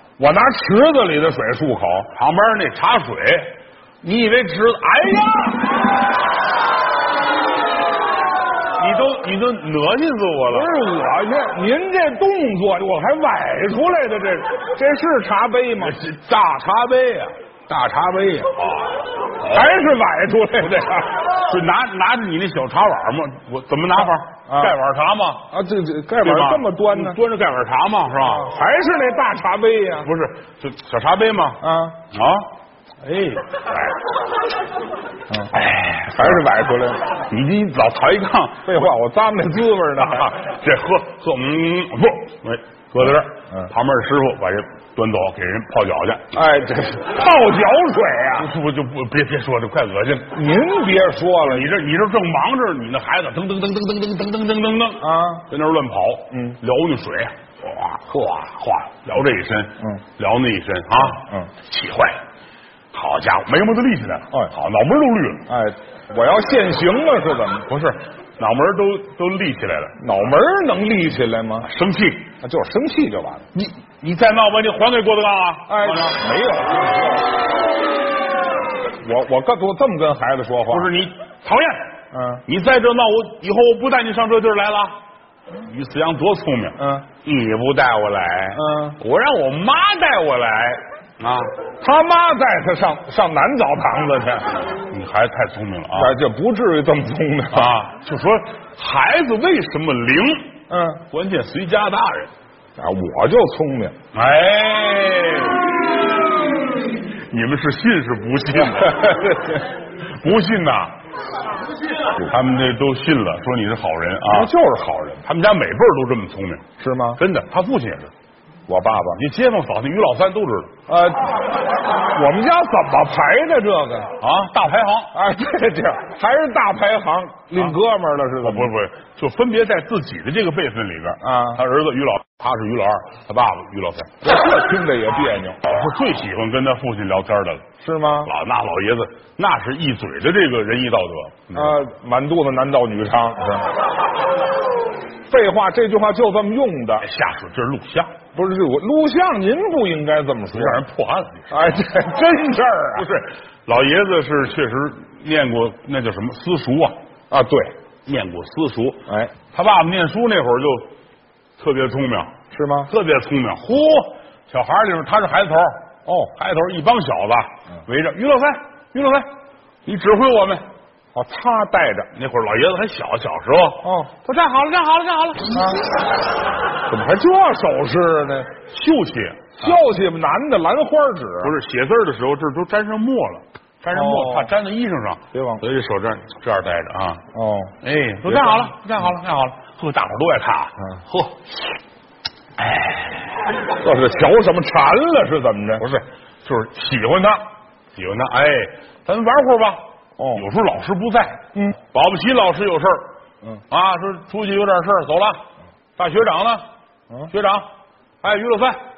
我拿池子里的水漱口，旁边那茶水，你以为池子？哎呀！ 你都哦你都恶心死我了！不是我去，您这动作我还崴出来的，这这是茶杯吗？大茶杯呀、大茶杯呀、还是崴出来的呀？就拿拿着你那小茶碗嘛，我怎么拿法？啊盖碗茶嘛， 啊，这这盖对吧碗这么端啊呢你？端着盖碗茶嘛，是吧？还是那大茶杯呀、不是，就小茶杯嘛。啊，啊，哎，哎，还是崴出来了。你这老抬杠，废话，我咂摸那滋味呢。啊 这喝喝，嗯，不，哎，搁在这儿。嗯旁边的师傅把这端走，给人泡脚去。哎，这是泡脚水啊呀、不就不别别说，这快恶心了。您别说了，你这你这正忙着，你那孩子噔噔噔噔噔噔噔噔噔噔噔啊，在那儿乱跑，嗯撩那水，哗哗哗，撩这一身，嗯，撩那一身啊，嗯，气坏了，好家伙，眉毛都立起来了，哎好，脑门都绿了，哎，我要现行了是怎么？不是，脑门都都立起来了，脑门儿能立起来吗？生气，啊就是生气就完了。你你再闹吧，你还给郭德纲啊，哎，郭德纲没有。我我跟我这么跟孩子说话，不是你讨厌，嗯你再这闹，我以后我不带你上这地儿来了。于思阳多聪明，嗯你不带我来，嗯，我让我妈带我来啊！他妈带他上上男澡堂子去，啊你孩子太聪明了啊！哎，这不至于这么聪明啊。啊，就说孩子为什么灵，嗯，关键随家大人。啊，我就聪啊明，哎，你们是信是不信 呢？不信呐、他们这都信了，说你是好人啊我。就是好人，他们家每辈儿都这么聪明，是吗？真的。他父亲也是，我爸爸，你街坊扫地，于老三都知道呃，我们家怎么排的这个？啊。大排行啊，这这还是大排行，领哥们儿了是啊，吧？不是不是，就分别在自己的这个辈分里边儿啊他儿子于老，他是于老二，他爸爸于老三。我 这听着也别扭，我是最喜欢跟他父亲聊天的了，是吗？老那老爷子那是一嘴的这个仁义道德。嗯啊，满肚子男盗女娼是吧。废话，这句话就这么用的，下属这是录像，不是我录像，您不应该这么这。说让人破案了。哎，这真事儿不啊！是，老爷子是确实念过那叫什么私塾啊，啊，对，念过私塾。哎，他爸爸念书那会儿就特别聪明，是吗？特别聪明。呼，小孩儿里边他是孩子头儿，哦，孩子头儿一帮小嗯子围着于老三，于老三，你指挥我们。哦，他带着那会儿老爷子还小，小时候哦，啊都站好了，站好了，站好了，怎么还这手势呢？秀气。消息男的兰花指，不是写字儿的时候，这都沾上墨了，沾上墨哦怕沾到衣裳上，别往所以这手这样这样待着啊。哦，哎，都站好了，站好了，站好了。呵，大伙儿都爱看啊嗯，呵，哎，这是瞧什么馋了是怎么着？不是，就是喜欢他，喜欢他，哎，咱玩会儿吧。哦，有时候老师不在，嗯，保不齐老师有事儿，嗯啊，说出去有点事儿，走了。大学长呢？嗯，学长，哎，于老三，